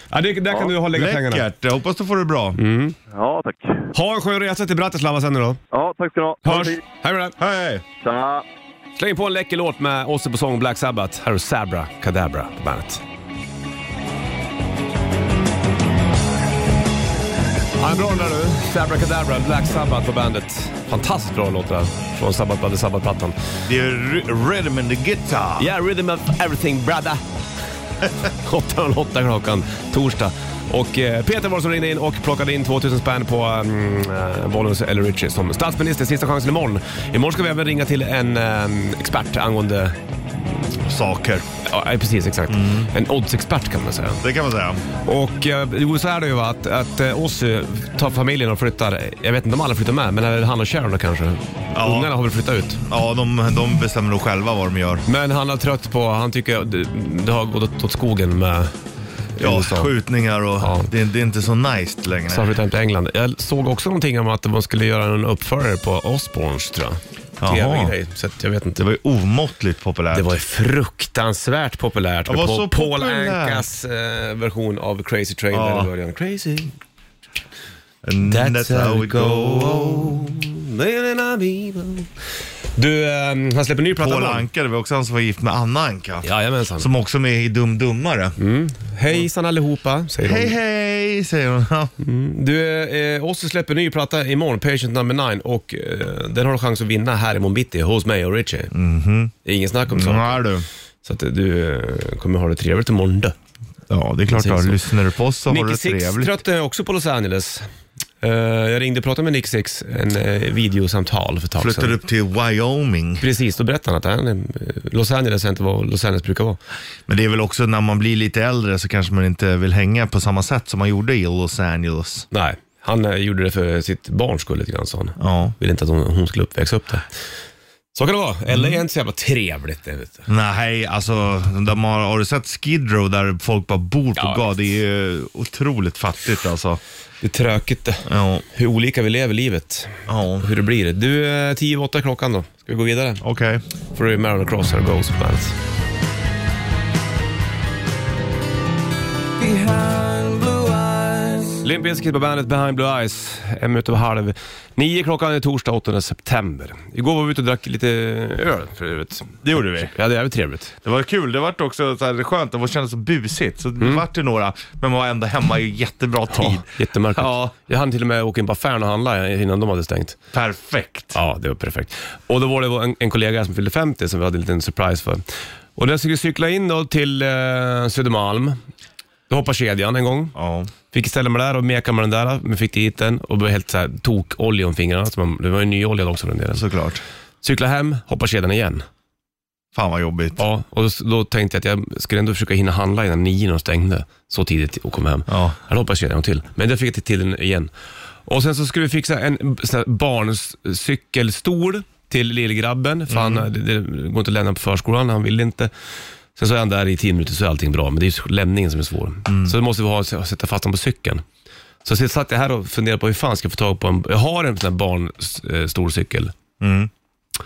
Ja, det, där kan du ha lägga pengarna. Mm. Läckert. Jag hoppas du får det bra. Ja, tack. Ha en skön resa till Bratislava sen nu då. Ja, tack ska ni ha. Ha Hörs! det fint. Hej med dig. Hej! Tja. Släng på en läcker låt med Ozzy på sång Black Sabbath. Här är Sabra Kadabra på bandet. Ja, en bra den där du. Sabra Kadabra, Black Sabbath på bandet. Fantastiskt bra låt där. Från Sabbath, Bloody Sabbath-plattan. Det är ry- Rhythm and the Guitar. Yeah, rhythm of everything brother. 8.08 klockan, torsdag. Och eh, Peter var det som ringde in och plockade in 2000 spänn på mm, eh, Bollnäs eller Richie som statsminister. Sista chansen imorgon. Imorgon ska vi även ringa till en eh, expert angående Saker. Ja, nej, precis. Exakt. En oddsexpert kan man säga. Det kan man säga. Och eh, jo, så är det ju va, att, att eh, Ozzy tar familjen och flyttar. Jag vet inte om alla flyttar med, men är det han och Sharon då kanske? Ja. Ungarna har väl flyttat ut. Ja, de, de bestämmer nog själva vad de gör. Men han är trött på, han tycker att det, det har gått åt, åt skogen med Ja, USA. skjutningar och Ja. det, det är inte så nice längre. Så han flyttade hem till England. Jag såg också någonting om att man skulle göra en uppförare på Osborns tror jag. Jaha. TV-grej, så att jag vet inte. Det var ju omåttligt populärt. Det var ju fruktansvärt populärt med Det var Paul, så Paul populärt. Ankas eh, version av Crazy Train. Ja. där i början. Crazy And that's how it goes. Du, ehm, han släpper en ny platta Paul imorgon. Anka, det var också han som var gift med Anna Anka. Jajamensan. Som också är med i Dum Dummare. Hejsan allihopa, säger Hej hon. hej, säger hon. Ja. Du, eh, Ozzy släpper en ny platta imorgon, Patient number 9 och eh, den har du chans att vinna här imorgon bitti hos mig och Richie. Det är ingen snack om Mm, så. är du. Så att eh, du eh, kommer ha det trevligt imorgon du. Ja, det är klart. Säger Då. så. Lyssnar du på oss så har du Nicky det Six trevligt. tröttnade jag också på Los Angeles. Eh, jag ringde och pratade med Nicky Six, en eh, videosamtal för ett tag sedan. Flyttar upp till Wyoming. Precis, då berättade han att han, eh, Los Angeles är inte vad Los Angeles brukar vara. Men det är väl också när man blir lite äldre så kanske man inte vill hänga på samma sätt som man gjorde i Los Angeles. Nej, han eh, gjorde det för sitt barns skull lite grann sa han. Ja. Vill inte att hon, hon skulle uppväxa upp det. Så kan det vara. Eller är inte så jävla trevligt. Det, vet du. Nej, alltså de har, har du sett Skid Row där folk bara bor på Ja, ja, Det är ju otroligt fattigt alltså. det är tråkigt det. Ja, Hur olika vi lever livet. ja. Hur det blir. Du, eh, tio över åtta klockan då. Ska vi gå vidare? okej. För det är Marilyn Cross här, Ghost Bands. Limp Bizkit på bandet Behind Blue Eyes. En minut över halv nio klockan är torsdag 8 september. Igår var vi ute och drack lite öl för övrigt. Det gjorde vi. Ja, det är väl trevligt. Det var kul. Det vart också så här skönt. Det var- kändes så busigt. Så det vart det några, men man var ändå hemma i jättebra tid. Jättemärkligt. Ja. Jag hann till och med åka in på affären och handla innan de hade stängt. Perfekt. Ja, det var perfekt. Och då var det en, en kollega som fyllde 50 som vi hade en liten surprise för. Och när jag skulle cykla in då till eh, Södermalm, då hoppade kedjan en gång. Ja. Fick ställa mig där och meka med den där, men fick dit den och blev helt så här tokolja om fingrarna. Så man, det var ju nyoljad också den delen. Så Såklart. cykla hem, hoppa kedjan igen. Fan vad jobbigt. Ja, och då, då tänkte jag att jag skulle ändå försöka hinna handla innan nio när de stängde. Så tidigt och kom hem. Ja. Jag hoppade kedjan en gång till, men jag fick till den igen. Och sen så skulle vi fixa en sån här barncykelstol till lillgrabben, för han, det, det går inte att lämna på förskolan, han vill inte. Sen så är han där i tio minuter så är allting bra, men det är ju lämningen som är svår. Så då måste vi ha, sätta fast honom på cykeln. Så jag satt jag här och funderade på hur fan ska jag få tag på en, jag har en sån här barnstor cykel.